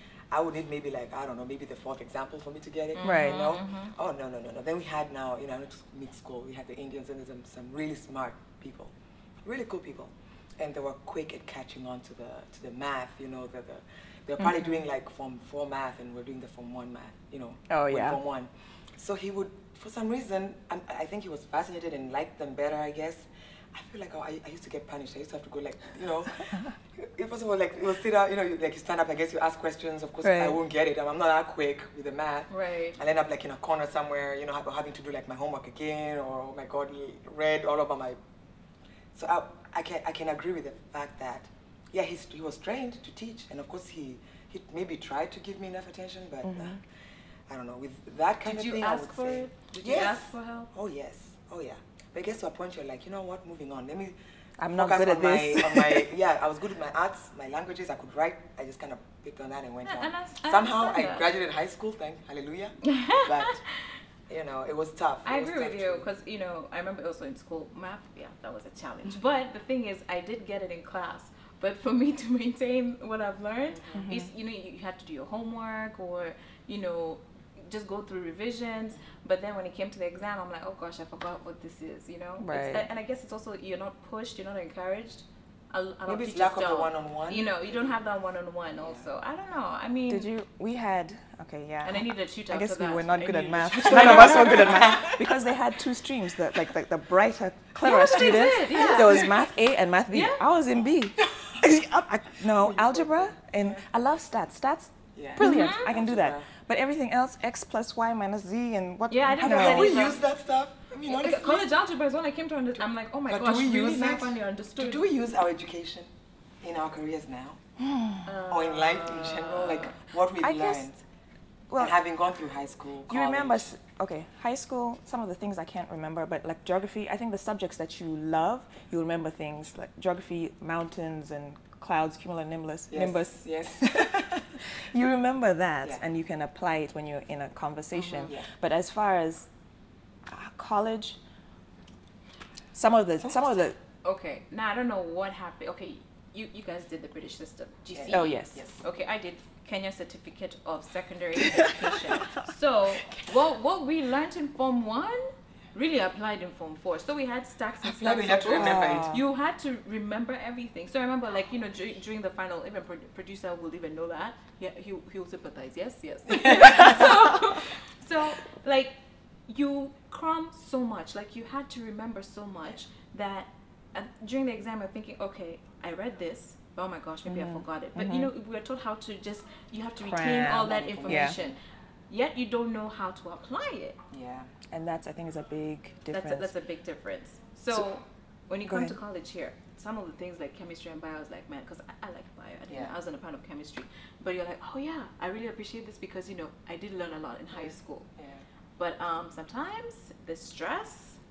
I would need maybe like I don't know, maybe the fourth example for me to get it. Right. You know? Oh no no no no. Then we had now, you know, I went to school. We had the Indians and some some really smart people, really cool people, and they were quick at catching on to the to the math. You know, the, the they were probably mm-hmm. doing like form four math, and we're doing the form one math. You know. Oh, yeah. Form one. So he would, for some reason, I, I think he was fascinated and liked them better. I guess. I feel like oh, I, I used to get punished. I used to have to go like, you know, it was like you will sit down, you know, you, like you stand up. I guess you ask questions. Of course, I won't get it. I'm, I'm not that quick with the math. Right. I'll end up like in a corner somewhere, you know, having to do like my homework again, or oh my God, read all over my. So I, I can I can agree with the fact that, yeah, he's, he was trained to teach, and of course he he maybe tried to give me enough attention, but uh, I don't know with that kind Did of thing. I ask would for say, it? Did you ask for help? Oh yes, oh yeah. But it gets to a point you're like, you know what? Moving on. Let me. I'm not good at my- this. on my, yeah, I was good with my arts, my languages. I could write. I just kind of picked on that and went Yeah, on. and I Somehow I graduated high school. Thank hallelujah. but you know, it was tough. I was agree tough with you because you know I remember also in school math. Yeah, that was a challenge. But the thing is, I did get it in class. But for me to maintain what I've learned, mm-hmm. is you know you, you had to do your homework or you know just go through revisions. But then when it came to the exam, I'm like, oh gosh, I forgot what this is. You know, It's- Right. and I guess it's also you're not pushed, you're not encouraged. A, a Maybe it's lack of the one-on-one. You know, you don't have that one-on-one. Also, I don't know. I mean, Did you? We had. Okay, yeah. And I needed a tutor. I guess we that. were not I good at math. None of us were good at math because they had two streams. that like, like the brighter, cleverer but they students. yeah. There was math A and math B. Yeah. I was in B. I- no algebra and I love stats. Stats, Yeah. brilliant. Mm-hmm. I can do that. But everything else, x plus y minus z and what? Yeah, I didn't no. know Have we Either. used that stuff? I mean, honestly. College algebra is when I came to understand. I'm like, oh my But gosh, do we really use now it? finally understood. Do we use our education in our careers now, hmm. or in life in general? Like what we've I guess- learned, Well, and having gone through high school. You remember, okay, high school, some of the things I can't remember, but like geography, I think the subjects that you love, you remember things like geography, mountains and clouds, cumulonimbus, Yes, nimbus. Yes. You remember that Yeah. and you can apply it when you're in a conversation. Mhm. Yeah. But as far as uh, college, some of the, some of the, Okay, now I don't know what happened. Okay, you, you guys did the British system, GCE. oh yes. Yes. Okay, I did Kenya Certificate of Secondary Education. so what what we learned in Form One really applied in Form Four. So we had stacks and Now stacks we of have to remember it. You had to remember everything. So I remember, like you know, dur- during the final, even pro- producer will even know that. Yeah, he he will sympathize. Yes, yes. so, so like you cram so much, like you had to remember so much that uh, during the exam, I'm thinking, okay, I read this. Oh my gosh, maybe I forgot it. But you know, we are taught how to just you have to retain all Cram. that Yeah. information. Yet you don't know how to apply it. Yeah. And that's, I think, is a big That's difference. a, that's a big difference. So, So- when you come to college here, some of the things like chemistry and bio, I was like, man, because I, I like bio. I, didn't, Yeah. I wasn't a fan of chemistry. But you're like, oh yeah, I really appreciate this because, you know, I did learn a lot in high school. Yeah. But um, sometimes the stress